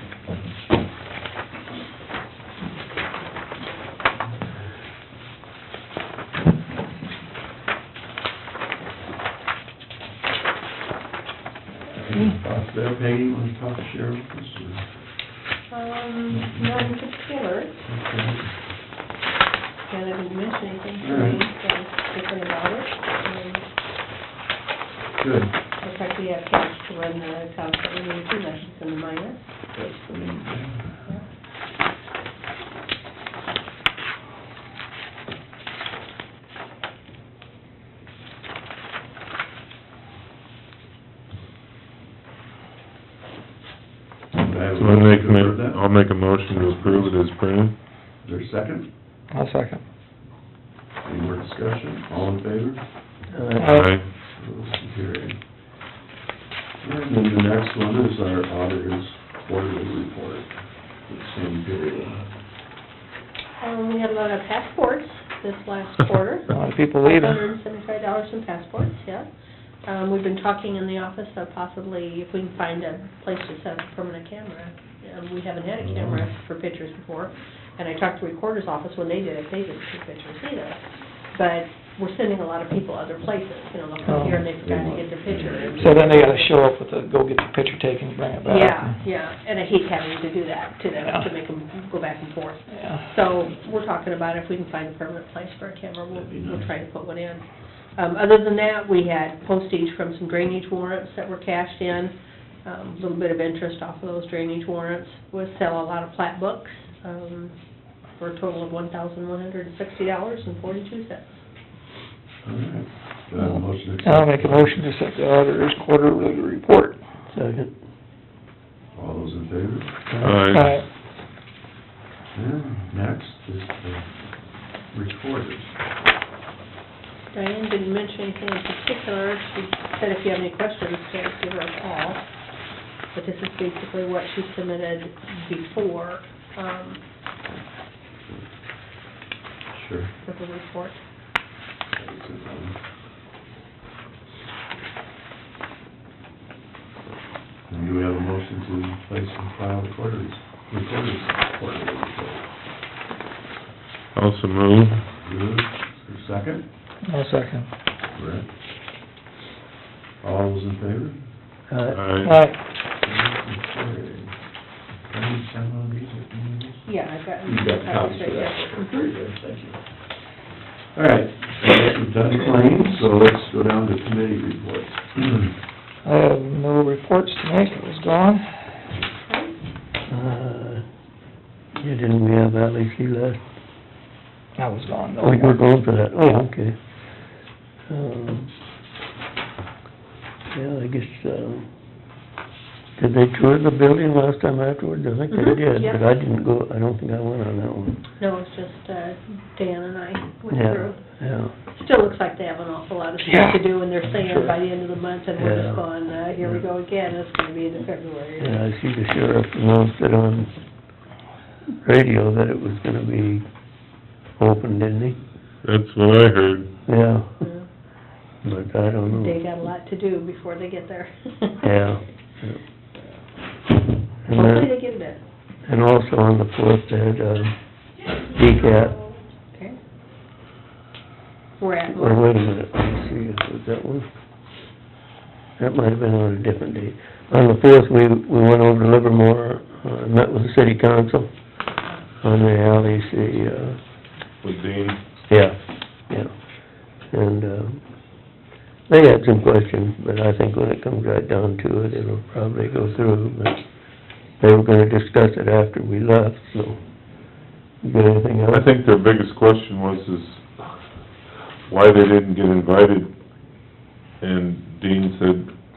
fifteen. Any thoughts there, Peggy, want to talk to Sheriff? Um, not in particular, Okay. and I didn't mention anything to All right. me, so different about it. And Good. In fact, we have cash to run the top that we need to, that's just in the minor. That's the main thing. So I'll make, a Approve mo- that? I'll make a motion to approve it as Is printed. there a second? I'll second. Any more discussion? All in favor? Aye. Motion carried. And then the next one is our auditor's quarterly report, for the same period. Um, we had a lot of passports this last quarter. A lot of Uh, people leaving. Hundred and seventy-five dollars in passports, yeah. Um, we've been talking in the office of possibly if we can find a place to set up a permanent camera. Um, we haven't had a camera for pictures before, and I talked to recorder's office when they did it, they didn't take pictures either. But we're sending a lot of people other places, you know, they'll come here and they forgot to get their picture. So then they gotta show up with the, go get your picture taken, bring it back. Yeah, yeah, and I hate having to do that to them, to make them go back and forth. Yeah. So, we're talking about if we can find a permanent place for a camera, we'll, That'd be we'll nice. try to put one in. Um, other than that, we had postage from some drainage warrants that were cashed in, um, a little bit of interest off of those drainage warrants. We sell a lot of plat books, um, for a total of one thousand one hundred and sixty dollars and forty-two cents. All right. Do I have a motion to accept? I'll make a motion to accept the auditor's quarterly report. Second. All those in favor? Aye. Yeah, next is the recorders. Diane didn't mention anything in particular, she said if you have any questions, just give her a call. But this is basically what she submitted before, um, Sure. for the report. And do we have a motion to place and file the quarters, recorders, quarterly report? Also move. Good, Is there a second? I'll second. Brett? All those in favor? Aye. Motion carried. Can you sign one of these if you need this? Yeah, I've got. You've got copies for that. Very Yeah. good, thank you. All right, so we've done claims, so let's go down to committee reports. I have no reports to make, it was gone. Uh, Yeah, didn't we have Ally She last? I was gone though. Oh, you were going for that, oh, okay. Um, Yeah, I guess, um, did they tour the building last time afterwards? I think they Mhm, did, yeah. but I didn't go, I don't think I went on that one. No, it's just, uh, Dan and I went Yeah, through. yeah. Still looks like they have an awful lot of Yeah. stuff to do, and they're saying Sure. by the end of the month, and we're Yeah. just going, uh, here we go again, it's gonna be into February. And I see the sheriff announced it on radio that it was gonna be open, didn't he? That's what I heard. Yeah, Yeah. but I don't know. Uh, They got a lot to do before they get there. Yeah. yeah. And that- Hopefully they get it done. And also on the fourth, they had, uh, DCAT, Okay. We're at, or wait a minute, let me see, if it was that one? That might have been on a different day. On the fourth, we, we went over to Livermore, uh, and met with the city council on the alleys, the, uh, With Dean. yeah, yeah. And, um, they had some questions, but I think when it comes right down to it, it'll probably go through, but they were gonna discuss it after we left, so. You got anything else? I think their biggest question was is why they didn't get invited. And Dean said,